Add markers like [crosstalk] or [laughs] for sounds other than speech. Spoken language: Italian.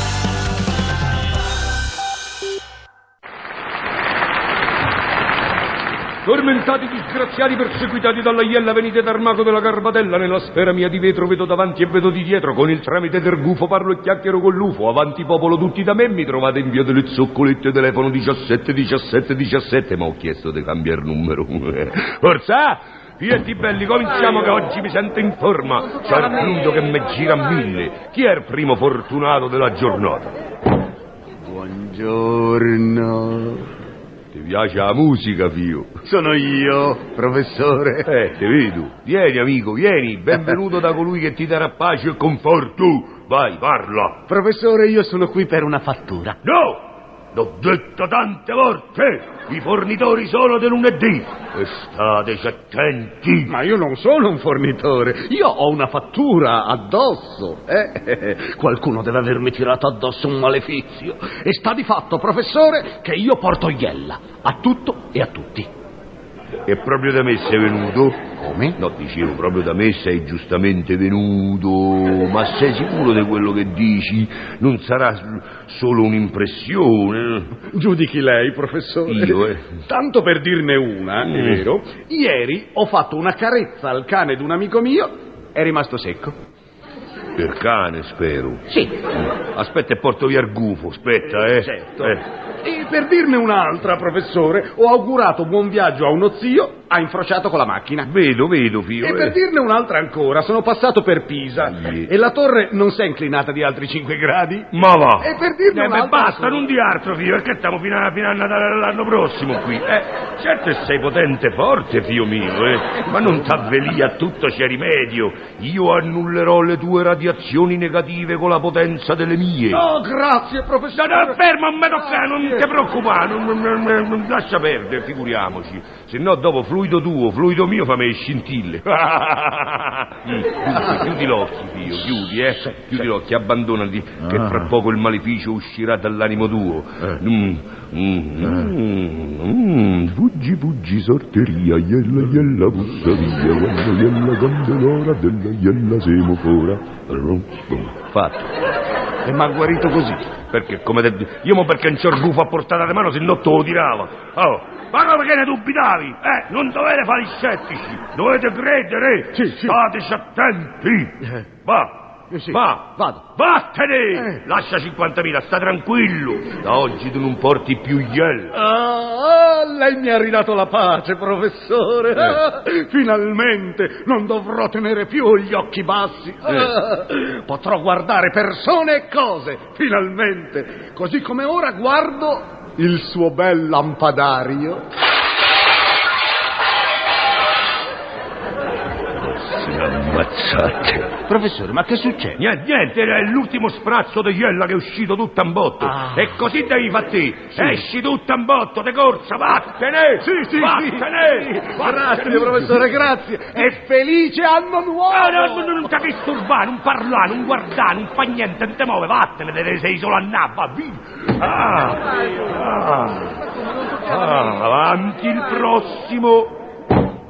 Tormentati, disgraziati, perseguitati dalla iella, venite d'armaco della carbatella. Nella sfera mia di vetro vedo davanti e vedo di dietro. Con il tramite del gufo parlo e chiacchiero con l'ufo. Avanti popolo, tutti da me mi trovate in via delle zoccolette, telefono 17 17 17. Ma ho chiesto di cambiare numero. [laughs] Forza! Fietti belli, cominciamo che oggi mi sento in forma. C'è il fluido che mi gira a mille. Chi è il primo fortunato della giornata? Buongiorno. Ti piace la musica, figlio? Sono io, professore. Eh, te vedo. Vieni, amico, vieni. Benvenuto da colui che ti darà pace e conforto. Vai, parla. Professore, io sono qui per una fattura. No! L'ho detto tante volte! I fornitori sono del lunedì! E stateci attenti! Ma io non sono un fornitore, io ho una fattura addosso. Eh? [laughs] Qualcuno deve avermi tirato addosso un malefizio. E sta di fatto, professore, che io porto iella a tutto e a tutti. E proprio da me sei venuto? Come? No, dicevo, proprio da me sei giustamente venuto. Ma sei sicuro di quello che dici? Non sarà s- solo un'impressione? Giudichi lei, professore. Io, eh. Tanto per dirne una, è Mm. vero, ieri ho fatto una carezza al cane di un amico mio, è rimasto secco. Per cane, spero. Sì, Aspetta e porto via il gufo, aspetta, eh. Certo. Eh. E per dirne un'altra, professore, ho augurato buon viaggio a uno zio, ha infrociato con la macchina. Vedo, vedo, figlio. E per eh. dirne un'altra ancora, sono passato per Pisa Sì. e la torre non si è inclinata di altri 5 gradi. Ma va! E per dirne Eh, beh, un'altra basta, solo. non di altro, figlio, perché stiamo fino a, fino a Natale dell'anno prossimo qui. Eh, certo che sei potente e forte, figlio mio, eh, ma non t'avveli a tutto c'è rimedio. Io annullerò le tue radiazioni negative con la potenza delle mie. Oh, grazie, No, professore. no, fermo, non mi ah, toccare, non ti preoccupare, non, non- non- non- lascia perdere, figuriamoci. Se no dopo fluido tuo, fluido mio, fammi le scintille. [laughs] Mm, chiudi, chiudi l'occhio, figlio, chiudi, eh. Chiudi l'occhio, abbandonati, che fra poco il maleficio uscirà dall'animo tuo. Mm, mm, mm, mm. Fuggi, fuggi, sorteria, iella, iella, bussa via, quando iella, quando è l'ora della iella, siamo fora. Fatto. E mi ha guarito così. Perché come te... Io mo perché non c'ho il gufo a portata di mano, se no te lo tiravo. Oh, ma come che ne dubitavi? Eh, non dovete fare i scettici, dovete credere. Sì, sì. Stateci attenti. Va, Eh, sì. va. Vado. Eh. Vattene! Lascia 50.000, sta tranquillo. Da oggi tu non porti più iel. Ah, ah, lei mi ha ridato la pace, professore. Eh. Ah, finalmente non dovrò tenere più gli occhi bassi. Eh. Ah, potrò guardare persone e cose, finalmente. Così come ora guardo il suo bel lampadario. Si ammazzate. Professore, ma che succede? Niente, niente, è l'ultimo sprazzo di iella che è uscito tutto in botto. Ah. E così devi fare te. Esci tutto in botto, de corsa, vattene! Sì, sì, vattene! sì. vattene. Grazie, professore, grazie. Oh, E felice anno nuovo! Ah, no, no, no, non ti disturbare, non parlare, non guardare, non fa niente, non ti muove, vattene, te ne sei solo a nabba, via. Ah, ah, ah, avanti il prossimo.